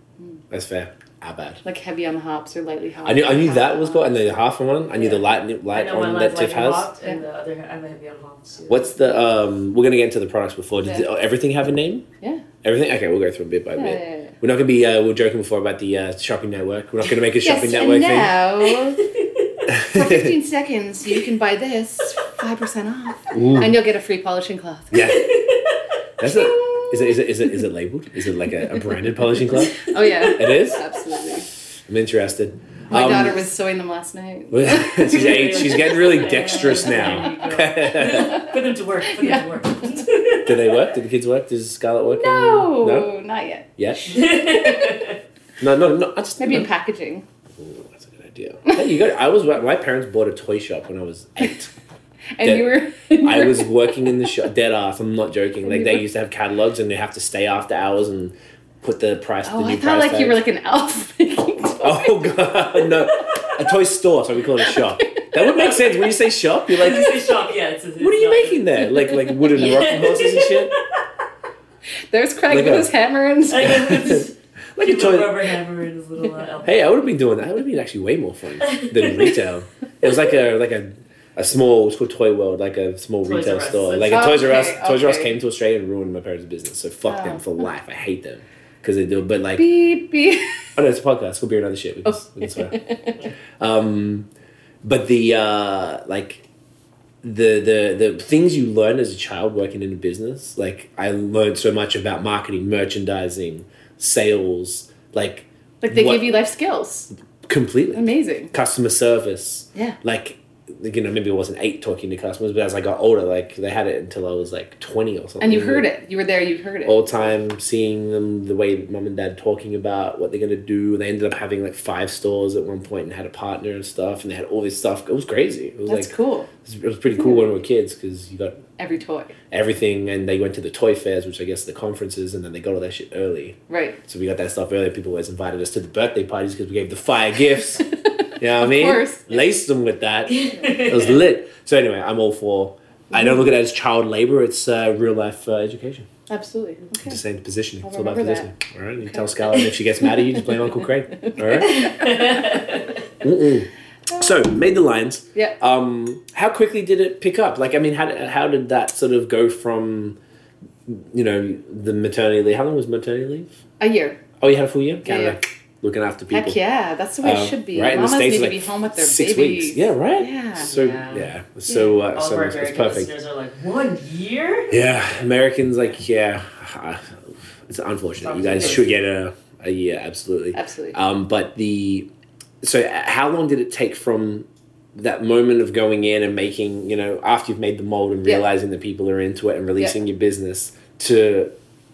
That's fair. Ah, bad. like heavy on the hops or lightly hopped. I knew. I knew that was called, and the half one. I knew the Yeah. light light I know my one line's that Tiff like has. hopped, and the other I have a heavy on hops too. What's the um? We're gonna get into the products before. Does Yeah. oh, everything have a name? Yeah. Everything. Okay, we'll go through bit by Yeah, bit. yeah, yeah. We're not gonna be. Uh, we were joking before about the uh, shopping network. We're not gonna make a shopping yes, network and now thing. for 15 seconds you can buy this 5% off Ooh. and you'll get a free polishing cloth. Yeah. That's it. Is it, is it, is it, is it labeled? Is it like a, a branded polishing club? Oh yeah. It is? Absolutely. I'm interested. My Um, daughter was sewing them last night. she's, eight, she's getting really dexterous now. Do Put them to work. Put them Yeah. to work. they work? Do the kids work? Does Scarlett work? in- No, No? not yet. Yes? No, no, no. I just, Maybe in no. packaging. Ooh, that's a good idea. Hey, you go. I was, my parents bought a toy shop when I was eight. And Dead. you were and I you were- was working in the shop, dead ass. I'm not joking. Like they used to have catalogs, and they have to stay after hours and put the price. Oh, the new I thought price like you were tags. like an elf making toys. Oh god, no! A toy store, so we call it a shop. That would make sense when you say shop. You're like, It's a shop, yeah. It's a, what are you making there? Like like wooden rocking horses and shit. There's Craig Like with a- his hammer and stuff. Like a toy. rubber hammer and his little uh, elbow. Hey, I would have been doing that. That would have been actually way more fun than retail. It was like a like a. A small, it's called Toy World, like a small Toys retail R Us. store. Like a Toys R Us. Oh, Okay, Toys R Us okay. came to Australia and ruined my parents' business. So fuck them Oh. for life. I hate them because they do. But like, beep beep. Oh no, it's a podcast. It's called Beer and Other Shit. We can, Oh. we can swear. um, but the uh, like the the the things you learn as a child working in a business, like I learned so much about marketing, merchandising, sales, like Like they What- give you life skills. completely Amazing. customer service, Yeah. like like, you know, maybe it wasn't eight talking to customers, but as I got older, like they had it until I was like twenty or something. And you heard it. You were there. You heard it. All time seeing them the way mum and dad talking about what they're gonna do. They ended up having like five stores at one point and had a partner and stuff, and they had all this stuff. It was crazy. It was That's like cool. It was, it was pretty cool when we were kids because you got Every toy. everything, and they went to the toy fairs, which I guess are the conferences, and then they got all that shit early. Right. So we got that stuff earlier. People always invited us to the birthday parties because we gave the fire gifts. you know what I mean? course. Laced them with that. It was lit. So anyway, I'm all for. I don't look at it as child labor. It's uh, real life uh, education. Absolutely. Okay. Just saying positioning. I'll It's all about remember positioning. All right. You tell Scarlett if she gets mad at you, just blame Uncle Craig. All right. Mm-mm. So made the lines. Yeah. Um, how quickly did it pick up? Like, I mean, how did, how did that sort of go from, you know, the maternity leave? How long was maternity leave? A year. Oh, you had a full year? Yeah, Canada. Looking after people. Heck yeah, that's the way Uh, it should be. Right in the Mamas States, need like to be home with their six babies. weeks. Yeah, right? Yeah. So, yeah. Yeah. So, uh, All so of our it's, it's American perfect. listeners are like, one year? Yeah, Americans, like, yeah. It's unfortunate. You guys should get a, a year, absolutely. Absolutely. Um, but the. So, uh, how long did it take from that moment of going in and making, you know, after you've made the mold and Yeah. realizing that people are into it and releasing your business to